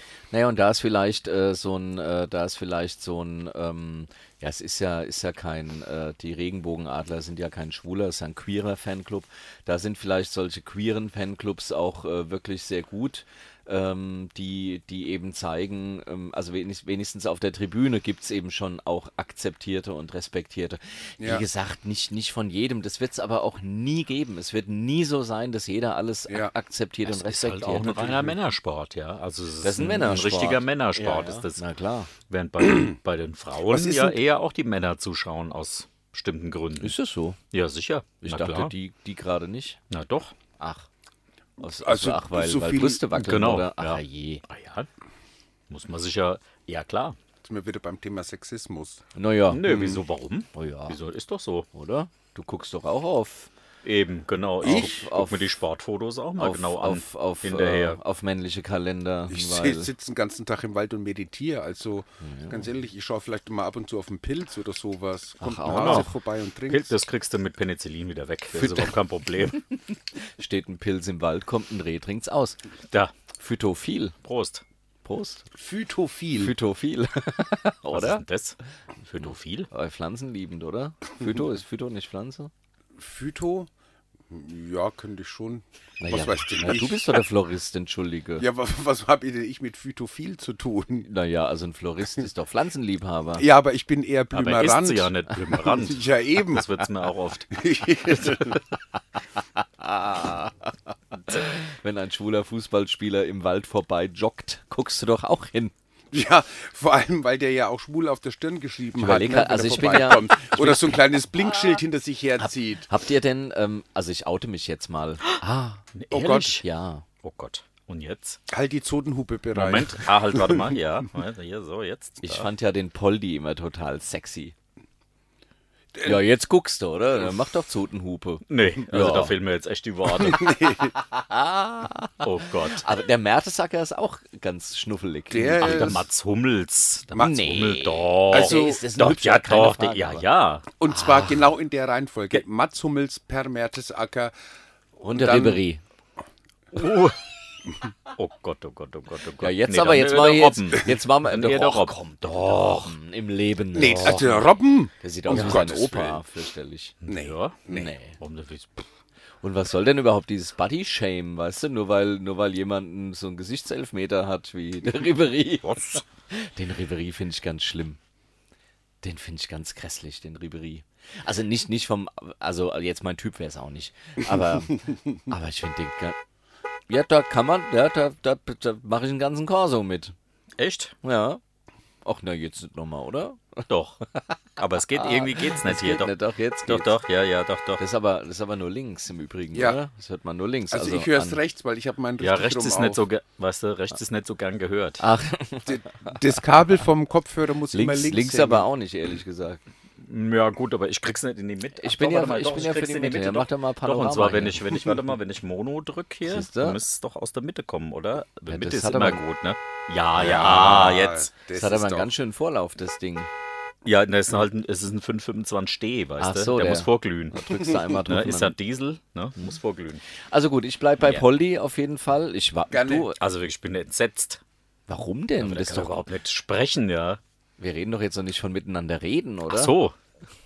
Naja, und da ist vielleicht äh, so ein, äh, da ist vielleicht so ein, ähm, ja, es ist ja, ist ja kein, äh, die Regenbogenadler sind ja kein schwuler, es ist ja ein queerer Fanclub. Da sind vielleicht solche queeren Fanclubs auch äh, wirklich sehr gut, ähm, die, die eben zeigen, ähm, also wenigstens, wenigstens auf der Tribüne gibt es eben schon auch akzeptierte und respektierte. Ja. Wie gesagt, nicht, nicht von jedem, das wird es aber auch nie geben. Es wird nie so sein, dass jeder alles Ja. ak akzeptiert und ist halt respektiert. auch ein reiner Männersport, ja. Also es Das ist ein Männersport. richtiger Männersport Ja, ja. ist das. Na klar. Während bei, den- bei den Frauen ist ja denn- eher auch die Männer zuschauen aus bestimmten Gründen. Ist es so? ja, sicher. Ich Na dachte, klar. die, die gerade nicht. Na doch. Ach. Aus, Also, also, ach, weil, so weil viel- Brüste wackeln, genau, oder? ja. Ach je. Ah ja. Muss man sich ja. Ja, klar. Jetzt sind wir wieder beim Thema Sexismus. Naja, Nö, wieso, warum? Oh ja. Wieso ist doch so? oder? Du guckst doch auch auf, Eben, genau. Ich? Ich guck Auf- mir die Sportfotos auch mal auf, genau an. auf, auf, äh, hinterher. auf männliche Kalender. Ich weil, sitze den ganzen Tag im Wald und meditiere. Also ganz ehrlich, ich schaue vielleicht mal ab und zu auf einen Pilz oder sowas. Kommt auch ein Hase noch. vorbei und trinkt. Pilz, Genau. das kriegst du mit Penicillin wieder weg. Das ist überhaupt kein Problem. steht ein Pilz im Wald, kommt ein Reh, trinkt's aus. Da, Phytophil. Prost. Prost. Phytophil. Phytophil. Was oder? ist denn das? Phytophil? Äh, Pflanzenliebend, oder? Phyto, ist Phyto nicht Pflanze? Phyto? Ja, könnte ich schon. Na was ja, weißt du na, nicht? du bist doch der Florist, entschuldige. ja, was, was habe ich denn ich mit Phytophil zu tun? Naja, also ein Florist ist doch Pflanzenliebhaber. Ja, aber ich bin eher Aber er isst blümerant. sie ja nicht blümerant. Ja, eben. Das wird es mir auch oft. Wenn ein schwuler Fußballspieler im Wald vorbei joggt, guckst du doch auch hin. Ja, vor allem, weil der ja auch schwul auf der Stirn geschrieben hat. überleg ne, grad, wenn also er ich bin vorbeikommt. Oder so ein kleines Blinkschild hinter sich herzieht. Habt ihr denn, ähm, also ich oute mich jetzt mal. Ah, Oh Ehrlich? ja. Oh Gott. Und jetzt? Halt die Zotenhupe bereit. Moment. Ah, halt, warte mal. Ja, warte, hier, so, jetzt. Ich fand ja den Poldi immer total sexy. Äh, Ja, jetzt guckst du, oder? Dann Mach doch Zotenhupe. Nee, also Ja. da fehlen mir jetzt echt die Worte. oh Gott. Aber der Mertesacker ist auch ganz schnuffelig. Der- Ach, der Mats Hummels. Der Mats- Mats Nee. Hummel, doch. Also- Der ist- ist ein doch, Hübscher, ja, keine doch. Frage, der, ja, aber- ja. Und Ah. zwar genau in der Reihenfolge. Mats Hummels per Mertesacker. und der dann- Ribery. Oh. oh Gott, oh Gott, oh Gott, oh Gott. Ja, jetzt Nee, aber, dann jetzt der mal äh, jetzt, Robben. jetzt machen wir Dann eher der Och, Robben. komm, doch. Im Leben. Nee, doch. also der Robben. Der sieht aus Um Oh wie sein Gottes Opa, Willen. fürchterlich. Nee. Ja? Nee. Warum das ist- Und was soll denn überhaupt dieses Body Shame, weißt du? Nur weil, nur weil jemand so einen Gesichtselfmeter hat wie der Ribery. Was? Den Ribery finde ich ganz schlimm. Den finde ich ganz grässlich, den Ribery. Also nicht, nicht vom, also jetzt mein Typ wäre es auch nicht. Aber, aber ich finde den, ga- ja, da kann man, ja, da, da, da mache ich einen ganzen Corso mit. Echt? Ja. Ach, na, jetzt nicht nochmal, oder? Doch. Aber es geht, irgendwie geht's nicht hier. Ah, geht Doch, nicht, doch, jetzt Doch, geht's. doch, ja, ja, doch, doch. Das ist aber, das ist aber nur links im Übrigen, Ja. oder? Das hört man nur links. Also, ich höre es an- rechts, weil ich habe meinen Ja, richtig rechts rum ist auf. nicht so, ge- weißt du, rechts ist nicht so gern gehört. Ach, D- Das Kabel vom Kopfhörer muss immer links, links links, hängen. aber auch nicht, ehrlich gesagt. Ja, gut, aber ich krieg's nicht in die Mitte. Ich Ach, bin doch, ja- warte ich doch, bin ja für krieg's die in Mitte. Ja, doch. mach doch mal Doch, Panorama und zwar, wenn hier. ich, wenn ich, warte mal, wenn ich Mono drück hier, Siehst du? müsste es doch aus der Mitte kommen, oder? das Mitte ist hat immer aber- gut, ne? Ja, ja, jetzt. Ah, Das, hat aber ist einen doch- ganz schönen Vorlauf, das Ding. Ja, ne, es ist halt ein, es ist ein 525 Steh, weißt Ach du? so, der, der- muss vorglühen. Drückst du einmal Ne, drauf. ist ja dann- Diesel, ne? Muss vorglühen. also gut, ich bleib bei Ja. Poldi auf jeden Fall. Ich war. Gerne. Du, Also wirklich, ich bin entsetzt. warum denn? Der das ist kann doch, überhaupt nicht sprechen, ja. wir reden doch jetzt noch nicht von miteinander reden, oder? Ach so.